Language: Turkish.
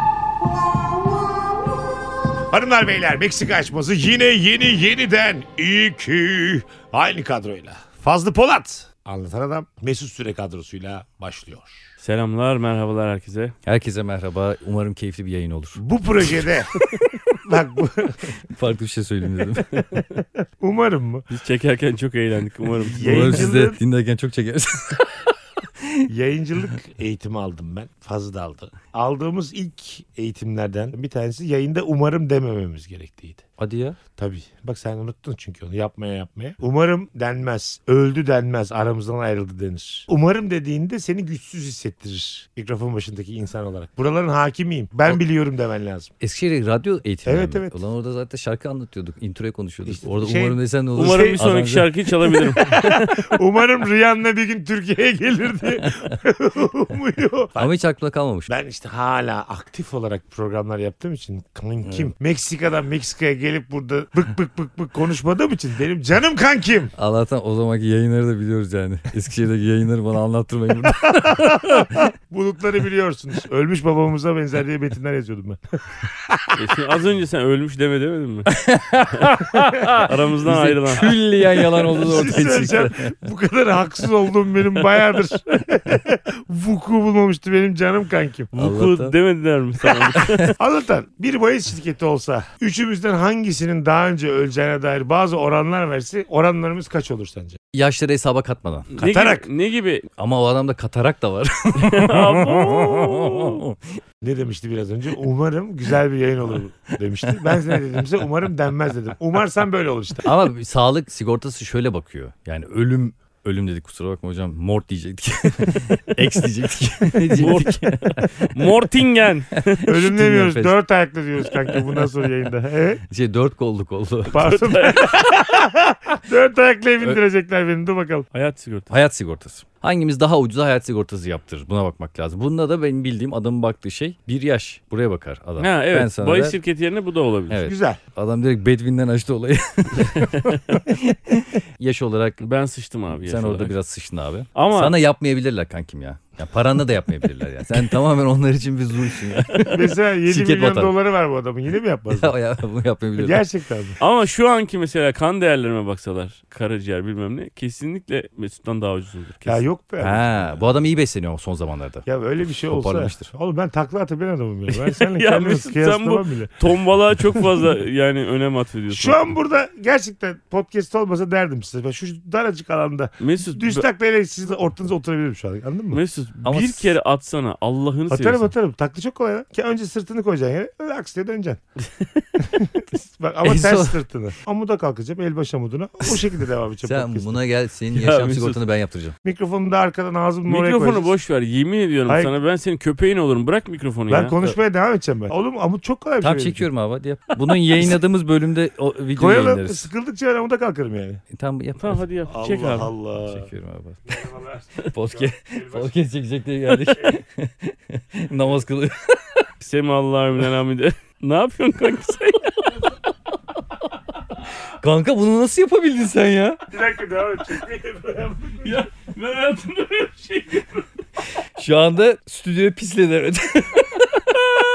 Hanımlar beyler Meksika açması yine yeni yeniden iki aynı kadroyla. Fazlı Polat anlatan adam Mesut Süre kadrosuyla başlıyor. Selamlar, merhabalar herkese. Herkese merhaba. Umarım keyifli bir yayın olur. Bu projede bak bu, Farklı bir şey söyleyeyim dedim. umarım mı? Biz çekerken çok eğlendik umarım. Umarım siz de Yayıncılık, dinlerken çok çekersiniz. yayıncılık eğitimi aldım ben. Fazla da aldı. Aldığımız ilk eğitimlerden bir tanesi yayında umarım demememiz gerektiğiydi. Hadi ya. Tabii. Bak sen unuttun çünkü onu yapmaya yapmaya. Umarım denmez. Öldü denmez. Aramızdan ayrıldı denir. Umarım dediğinde seni güçsüz hissettirir. Mikrofon başındaki insan olarak. Buraların hakimiyim. Ben biliyorum demen lazım. Eskişehir radyo eğitimi. Evet, evet. Ulan orada zaten şarkı anlatıyorduk. Introya konuşuyorduk. İşte orada şey- umarım desen ne olur. Umarım bir sonraki Aranjör- şarkıyı çalabilirim. Umarım Rihanna bir gün Türkiye'ye gelir diye umuyor. Ama hiç aklımda kalmamış. Ben işte hala aktif olarak programlar yaptığım için kankim Meksika'dan Meksika'ya gelip burada bık bık bık bık konuşmadığım için benim canım kankim. Allah'tan o zamanki yayınları da biliyoruz yani. Eskişehir'deki yayınları bana anlattırmayın burada. Bulutları biliyorsunuz. Ölmüş babamıza benzer diye metinler yazıyordum ben. E şimdi az önce sen ölmüş deme demedin mi? Aramızdan ayrılan. Külliyen yalan olduğu Bir şey ortaya çıktı. söyleyeceğim. Bu kadar haksız olduğum benim bayağıdır. Vuku bulmamıştı benim canım kankim. Vuku Allah'tan. demediler mi sana? Anlatan bir bahis şirketi olsa üçümüzden hangisinin daha önce öleceğine dair bazı oranlar verse oranlarımız kaç olur sence? Yaşları hesaba katmadan. Katarak. Ne gibi? Ama o adamda katarak da var. Ne gibi? Abo! Ne demişti biraz önce? Umarım güzel bir yayın olur demişti. Ben size ne dediğimse umarım denmez dedim. Umarsan böyle olur işte. Ama bir sağlık sigortası şöyle bakıyor. Yani ölüm ölüm dedik kusura bakma hocam. Mort diyecektik. Ex diyecektik. ne diyecektik? Mortingen. Ölüm demiyoruz. Nefes. Dört ayaklı diyoruz kanka bundan sonra yayında. Evet. Şey dört kolluk oldu. Pardon. Dört ayaklı evindirecekler beni. Dur bakalım. Hayat sigortası. Hayat sigortası. Hangimiz daha ucuza hayat sigortası yaptırır? Buna bakmak lazım. Bunda da benim bildiğim adamın baktığı şey bir yaş. Buraya bakar adam. Ha Ben evet. sana Bahis da- şirketi yerine bu da olabilir. Evet. Güzel. Adam direkt Bedvin'den açtı olayı. yaş olarak Ben sıçtım abi. yaş sen orada olarak. biraz sıçtın abi. Ama Sana yapmayabilirler kankim ya. ya paranla da yapmayabilirler ya. Sen tamamen onlar için bir zulmsün ya. Mesela 7 Şirket milyon batar. doları var bu adamın. Yine mi yapmaz? ya, ya bunu yapmayabilirler. Gerçekten mi? ama şu anki mesela kan değerlerime baksalar karaciğer bilmem ne kesinlikle Mesut'tan daha ucuzdur. Kesin. Ya yok be. Ha, bu adam iyi besleniyor son zamanlarda. Ya böyle bir şey olsa. Toparlamıştır. Oğlum ben takla atabilen adamım ya. Ben seninle Ya kendimi Mesut, sen kıyaslamam bile. Tombalığa çok fazla yani önem atfediyorsun. Şu an burada gerçekten podcast olmasa derdim size. Ben şu daracık alanda Mesut düz taklayla siz de ortanıza oturabilirim şu an. Anladın mı? Mesut Ama bir s- kere atsana Allah'ını Atarım seversen. atarım. Takla çok kolay lan. Ki önce sırtını koyacaksın yere. Öyle aksiye döneceksin. Bak ama En son- ters sırtını. Amuda kalkacağım. El baş amuduna. O şekilde devam edeceğim. Sen podcast'ı. buna gel senin Ya yaşam Mesut. sigortanı ben yaptıracağım. Mikrofonu da arkadan ağzımın oraya Mikrofonu koyacağız. boş ver. Yemin ediyorum Hayır. sana ben senin köpeğin olurum. Bırak mikrofonu Ben ya. konuşmaya devam edeceğim ben. Oğlum amut çok kolay bir Tam şey. benim için. çekiyorum abi hadi yap. Bunun yayınladığımız bölümde o video Koyalım. yayınlarız. Sıkıldıkça ben amuda kalkarım yani. Tam yap. Tamam hadi yap. Çek abi. Allah. Çekiyorum abi. Podcast, podcast çekecek diye geldik. Namaz kılıyor. Sema Allah'ım inen hamide. ne yapıyorsun kanka sen? Kanka bunu nasıl yapabildin sen ya? Bir dakika devam edeceğim. ya ben hayatımda böyle bir şey. Şu anda stüdyoya pisledi evet.